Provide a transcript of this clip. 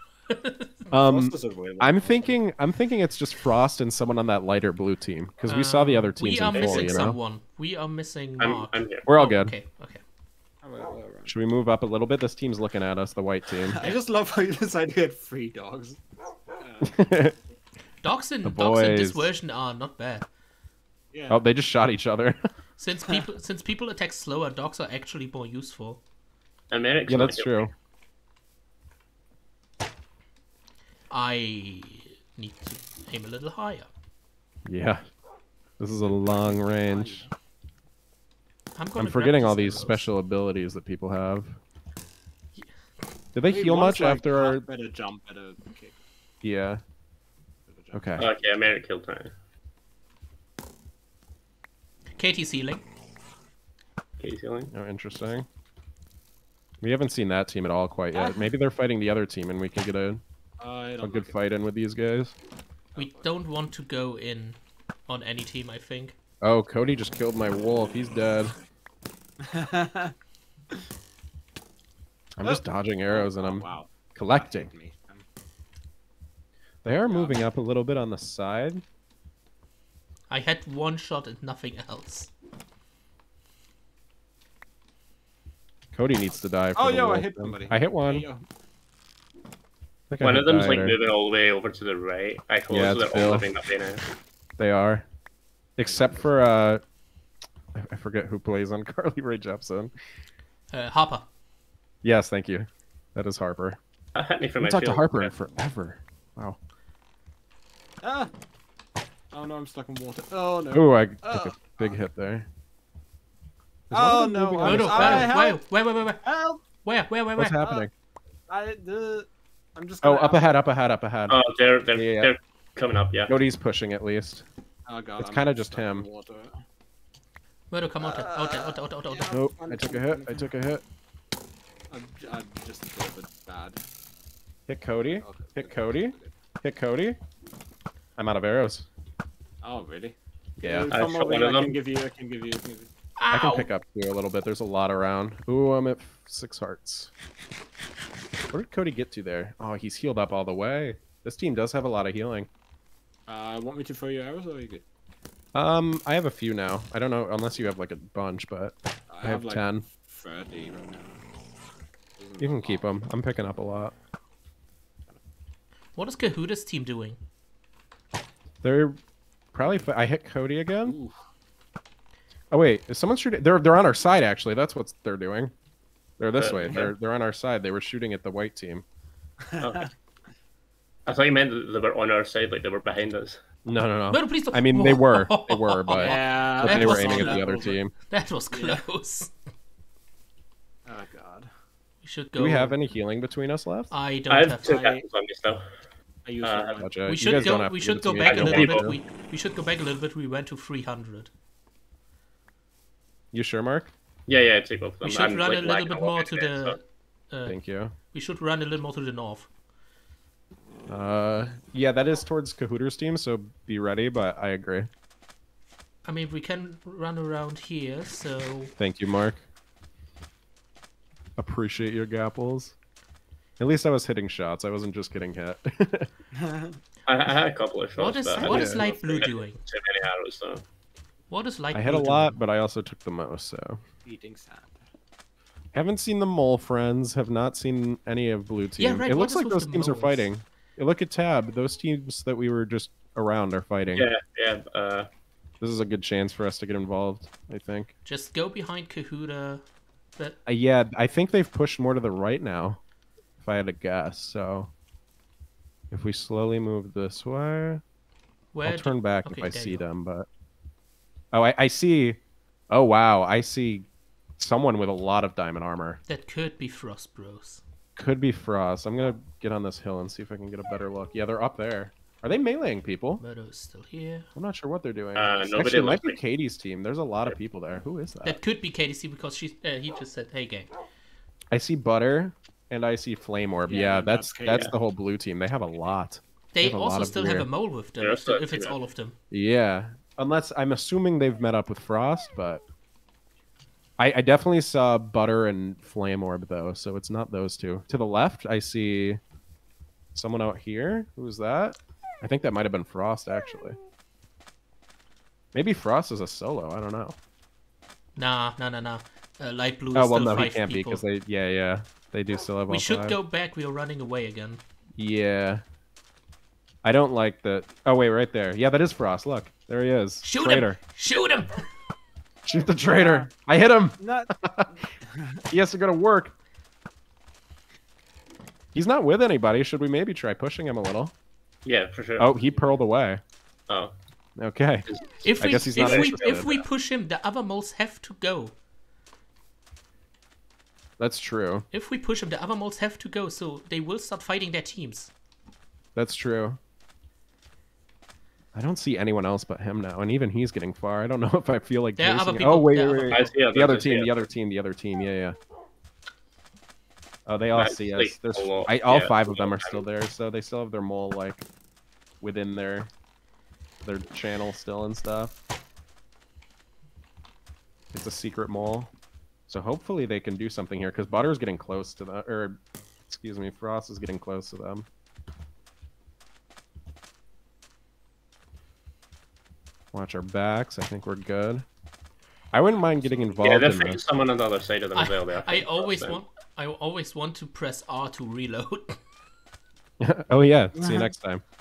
Frost Um, I'm thinking I'm thinking it's just Frost and someone on that lighter blue team because we saw the other Um, teams We are in full. missing You know, someone. We are missing I'm, I'm here. we're all Oh, good. Okay. Okay. Oh, well, well, right. Should we move up a little bit? This team's looking at us, the white team. I just love how you decided to get three dogs. Dogs in dogs in this version are not bad. Yeah. oh, they just shot each other. Since people since people attack slower, dogs are actually more useful. Americ's yeah, that's here. true. I need to aim a little higher. Yeah, this is a long range. I'm, I'm forgetting all these these arrows. special abilities that people have. Did they Maybe heal much like after half our? better jump, better kick. Yeah. better jump. Okay. Okay, Americ kill time. Katie's healing. Casey Line. Oh, interesting. We haven't seen that team at all quite yet. Ah. Maybe they're fighting the other team, and we can get a, I a don't good like fight in with these guys. We don't want to go in on any team, I think. Oh, Cody just killed my wolf. He's dead. I'm just dodging arrows and I'm wow. collecting. Me. They are moving up a little bit on the side. I had one shot and nothing else. Cody needs to die. For Oh, the yo, I hit somebody. I hit one. Hey, yo. I think I One hit of them's like Dieter. moving all the way over to the right. I told Yeah, you they're it's all living that way now. They are, except for uh, I- I forget who plays on Carly Rae Jepsen. Uh, Harper. Yes, thank you. That is Harper. That hit me from talked to field. Harper in forever. Wow. Ah. Oh no, I'm stuck in water. Oh no. Ooh, I took Oh. a big hit there. Is oh of them no, moving I on No, the no, was- side? I where, help. where, where, where, where, Help! where, where, where, What's where? happening? I the. I'm just. Oh, Gonna up ahead, up ahead, up ahead. Oh, they're they're, Yeah, yeah. they're coming up. Yeah. Cody's pushing at least. Oh god. It's kinda just him. Water. Where to come out? Out there, out there, out out out there. Nope, I took a hit. I took a hit. I'm, I'm just a little bit bad. Hit Cody. Okay, Hit Cody. Hit Cody. I'm out of arrows. Oh really? Yeah. Uh, I come over one here, of I can give you. I can give you. I can give you. I can pick up here a little bit. There's a lot around. Ooh, I'm at six hearts. Where did Cody get to there? Oh, he's healed up all the way. This team does have a lot of healing. Uh, want me to throw you arrows or are you good? Um, I have a few now. I don't know unless you have like a bunch, but I, have, like ten. 30 right now. You can keep them. I'm picking up a lot. What is Kahuta's team doing? They're probably. Fi- I hit Cody again. Ooh. Oh wait, is someone shooting? They're they're on our side actually. That's what they're doing. They're this way. okay. They're they're on our side. They were shooting at the white team. Okay. I thought you meant that they were on our side, like they were behind us. No, no, no. No, no, please don't. I mean, they were. They were, but Yeah, but they were aiming at the other over. team. That was Yeah. close. Oh god. We should go. Do we have any healing between us left? I don't I have. have two I- captains on me still. I use Uh. Gotcha. we should go. We should go back a little want bit. We we should go back a little bit. We went to 300. You sure, Mark? Yeah, Yeah, yeah, take both of them. We should I'm, run like, a little bit more to again, so- the. Uh, Thank you. we should run a little more to the north. Uh, yeah, that is towards Kahooter's team, so be ready. But I agree. I mean, we can run around here. So Thank you, Mark. Appreciate your gapples. At least I was hitting shots. I wasn't just getting hit. I, I had a couple of shots, what is but I what didn't is yeah. light blue doing? Too many arrows, so. What is light I hit a lot, doing? but I also took the most. So Eating sand. haven't seen the mole friends. Have not seen any of blue team. Yeah, right, It what looks like those the teams are fighting. You look at tab. Those teams that we were just around are fighting. Yeah, yeah. Uh, This is a good chance for us to get involved. I think. Just go behind Kahuta. But Uh, yeah, I think they've pushed more to the right now. If I had to guess, so if we slowly move this way, where? I'll do- turn back okay, if I see go. them. But oh, I, I see. Oh wow, I see someone with a lot of diamond armor. That could be Frost Bros. Could be Frost. I'm gonna get on this hill and see if I can get a better look. Yeah, they're up there. Are they meleeing people? Murdo is still here. I'm not sure what they're doing. Uh, nobody Actually, it might looks be Katie's team. There's a lot of people there. Who is that? That could be KDC because she uh, he just said, "Hey gang." I see Butter and I see Flame Orb. Yeah, Yeah, that's that's that's Yeah. the whole blue team. They have a lot. They have also of still have a mole with them Yeah, if, so- if it's yeah. all of them. Yeah, unless I'm assuming they've met up with Frost, but I, I definitely saw Butter and Flame Orb though, so it's not those two. To the left, I see someone out here. Who's that? I think that might have been Frost actually. Maybe Frost is a solo. I don't know. Nah, nah, nah, nah. Uh, light blue is Oh well, no, he can't be because they. Yeah, yeah, they do still have. we should five. go back. We are running away again. Yeah. I don't like that. Oh wait, right there. Yeah, that is Frost. Look, there he is. Shoot traitor. him! Shoot him! Shoot the traitor. I hit him. Not. He has to go to work. He's not with anybody. Should we maybe try pushing him a little? yeah, for sure. Oh, he pearled away. Oh. Okay. If I we guess he's if we if we push him, the other moles have to go. That's true. If we push him, the other moles have to go. So they will start fighting their teams. That's true. I don't see anyone else but him now, and even he's getting far. I don't know if I feel like There are other chasing- people- Oh wait, there are wait, wait. I The other I see team, the other team, the other team. Yeah, yeah. Oh, they all That's, see us. There's, oh, I, all yeah, five of them are still there, so they still have their mole like within their their channel still and stuff. It's a secret mole, so hopefully they can do something here because Butter's getting close to the, or excuse me, Frost is getting close to them. Watch our backs. I think we're good. I wouldn't mind getting involved Yeah, they're in this. someone on the other side of them as I, well. There. I always want I always want to press R to reload. oh yeah. See you uh-huh. next time.